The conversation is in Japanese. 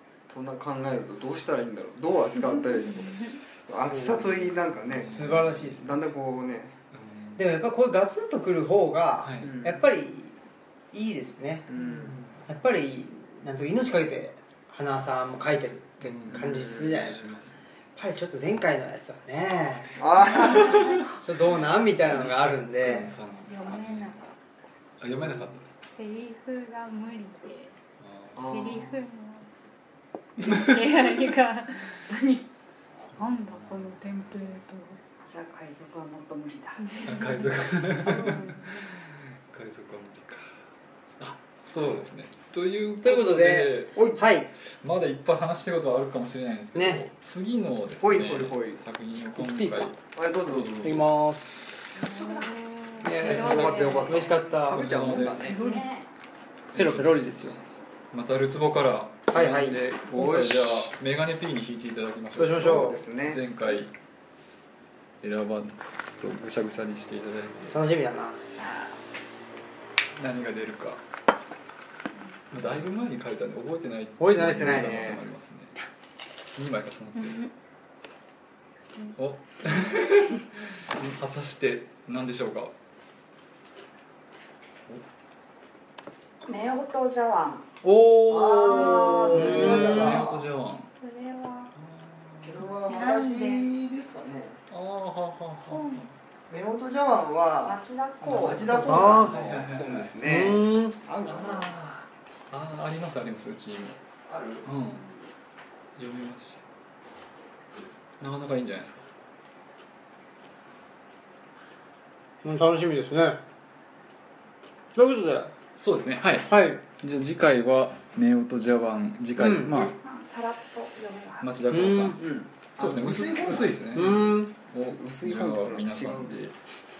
そんな考えるとどうしたらいいんだろうどう扱ったらいいのか暑さといいなんかね素晴らしいですねだんだんこうね、うんでもやっぱりこういうガツンとくる方がはいうんやっぱりいいですねうんやっぱりなんていうか命かけて花輪さんも書いてるって感じするじゃないですかしますやっぱりちょっと前回のやつはねあちょっとどうなんみたいなのがあるんでうんそうなんです読かめなねかっあ読めなかったたセリフが無理でああセーリフの掛け合いが何なんだこのテンプレートじゃあ海賊はもっと無理だー海賊うん海賊は無理かあそうですねということということでおいはいまだいっぱい話したいことはあるかもしれないんですけど、ね次のですねほいほいほい作品を送今っていいです回かあれどうぞどうぞいきます面やいや白いよかったよかっ美味しかった食べちゃうもんだねたねペロペロリですよまたるつぼからはいはいで今おい回しじゃあメガネ P に引いていただきましょそううしましょそうですね前回選ばんちょっとぐしゃぐしゃにしていただいて楽しみだな何が出るかだいぶ前に書いたんで覚えてない覚えてないですねそうなりますね2枚重なってるお 果たして何でしょうか夫婦茶碗おあーそれ見ましたかネオトジャワンこれはこれは話ですかねあーははは本目元茶碗は町田あ港町田光さんの本ですねうんあるかなあーあーありますありますうちにもあるうん読みましたなかなかいいんじゃないですかうん楽しみですねということでそうですねはいはいじゃあ次回は「ネオトジャワン」次回、うんまああさらっと読めます町田光さんうんそうですね薄い薄い薄いですねうんお薄い本とかじゃあ皆さんで